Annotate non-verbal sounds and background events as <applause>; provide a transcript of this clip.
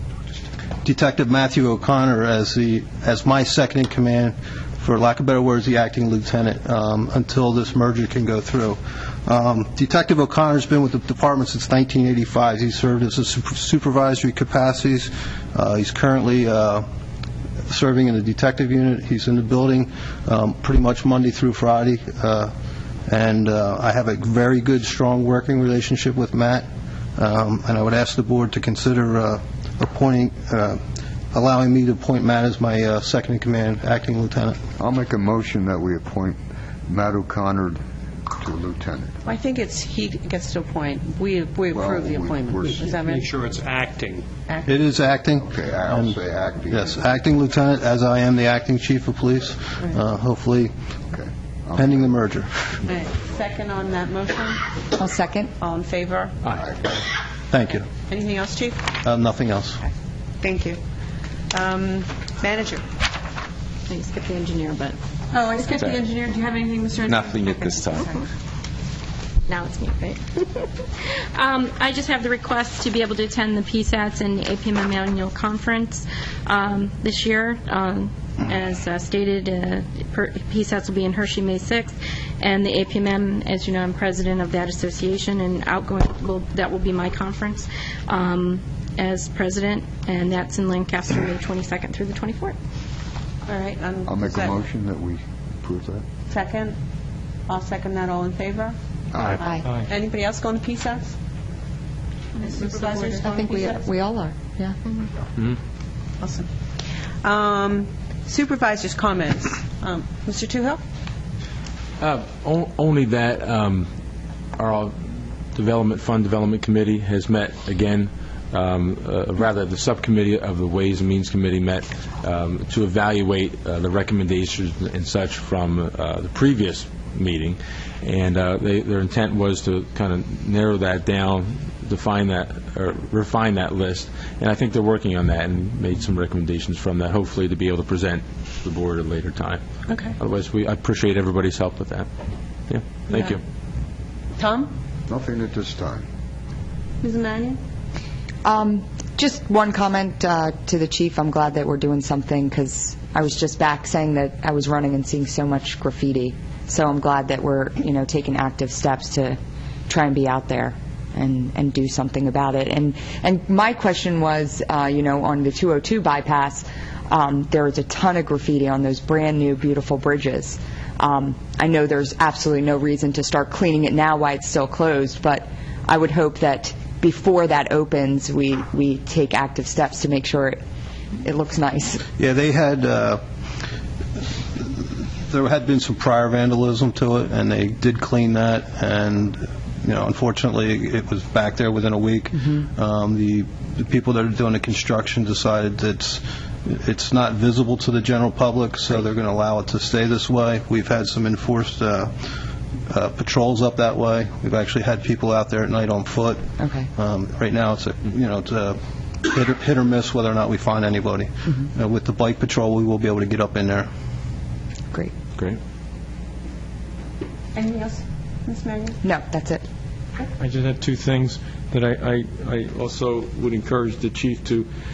Detective Matthew O'Connor as the, as my second in command, for lack of better words, the acting lieutenant, um, until this merger can go through. Um, Detective O'Connor's been with the department since 1985. He served as a super- supervisory capacities. Uh, He's currently uh, serving in the detective unit. He's in the building um, pretty much Monday through Friday, uh, and uh, I have a very good, strong working relationship with Matt, Um, and I would ask the board to consider uh, appointing, uh, allowing me to appoint Matt as my uh, second-in-command acting lieutenant. I'll make a motion that we appoint Matt O'Connor to lieutenant. I think it's, he gets to appoint, we we approve the Well, we- appointment. we're- Does that Make mean? Make sure it's acting. It is acting. Okay, I'll say acting. Yes, acting lieutenant, as I am the acting chief of police, uh, hopefully Okay. pending the merger. Right. Second on that motion? I'll second. All in favor? Thank you. Anything else, chief? Uh, Nothing else. Thank you. Um, Manager? You skipped the engineer, but Oh, I skipped the engineer. Do you have anything, Mr.? Nothing at this time. now it's me, right? <laughs> Um, I just have the request to be able to attend the PSATs and APM Annual Conference um, this year. Um, As uh, stated, uh, per- PSATs will be in Hershey May 6th, and the APMM, as you know, I'm president of that association, and outgoing, will- that will be my conference um, as president, and that's in Lancaster, May 22nd through the 24th. All right. um, I'll make is a that motion that we approve that. Second? I'll second that. All in favor? Aye. Anybody else going to PSAS? Supervisors I going think to we PSAS? we all are, yeah. Awesome. Um, Supervisors' comments. Um, Mr. Toohill? Uh, on- Only that um, our Development, Fund Development Committee has met again, um, uh, rather, the subcommittee of the Ways and Means Committee met um, to evaluate uh, the recommendations and such from uh, the previous meeting, and uh, they- their intent was to kind of narrow that down, define that, or refine that list, and I think they're working on that and made some recommendations from that, hopefully to be able to present to the board at a later time. Okay. Otherwise, we, I appreciate everybody's help with that. Yeah, thank you. Tom? Nothing at this time. Ms. Mannion? Um, Just one comment uh, to the chief. I'm glad that we're doing something because I was just back saying that I was running and seeing so much graffiti. So I'm glad that we're, you know, taking active steps to try and be out there and, and do something about it. And, and my question was, uh, you know, on the 202 bypass, um, there is a ton of graffiti on those brand-new, beautiful bridges. Um, I know there's absolutely no reason to start cleaning it now while it's still closed, but I would hope that before that opens, we, we take active steps to make sure it, it looks nice. Yeah, they had, uh, there had been some prior vandalism to it, and they did clean that, and, you know, unfortunately, it was back there within a week. Um, The the people that are doing the construction decided that's, it's not visible to the general public, so they're going to allow it to stay this way. We've had some enforced uh, uh, patrols up that way. We've actually had people out there at night on foot. Okay. Um, Right now, it's, a you know, it's a hit or- hit or miss whether or not we find anybody. Uh, With the bike patrol, we will be able to get up in there. Great. Great. Anything else? Ms. Mannion? No, that's it. I just have two things that I, I I also would encourage the chief to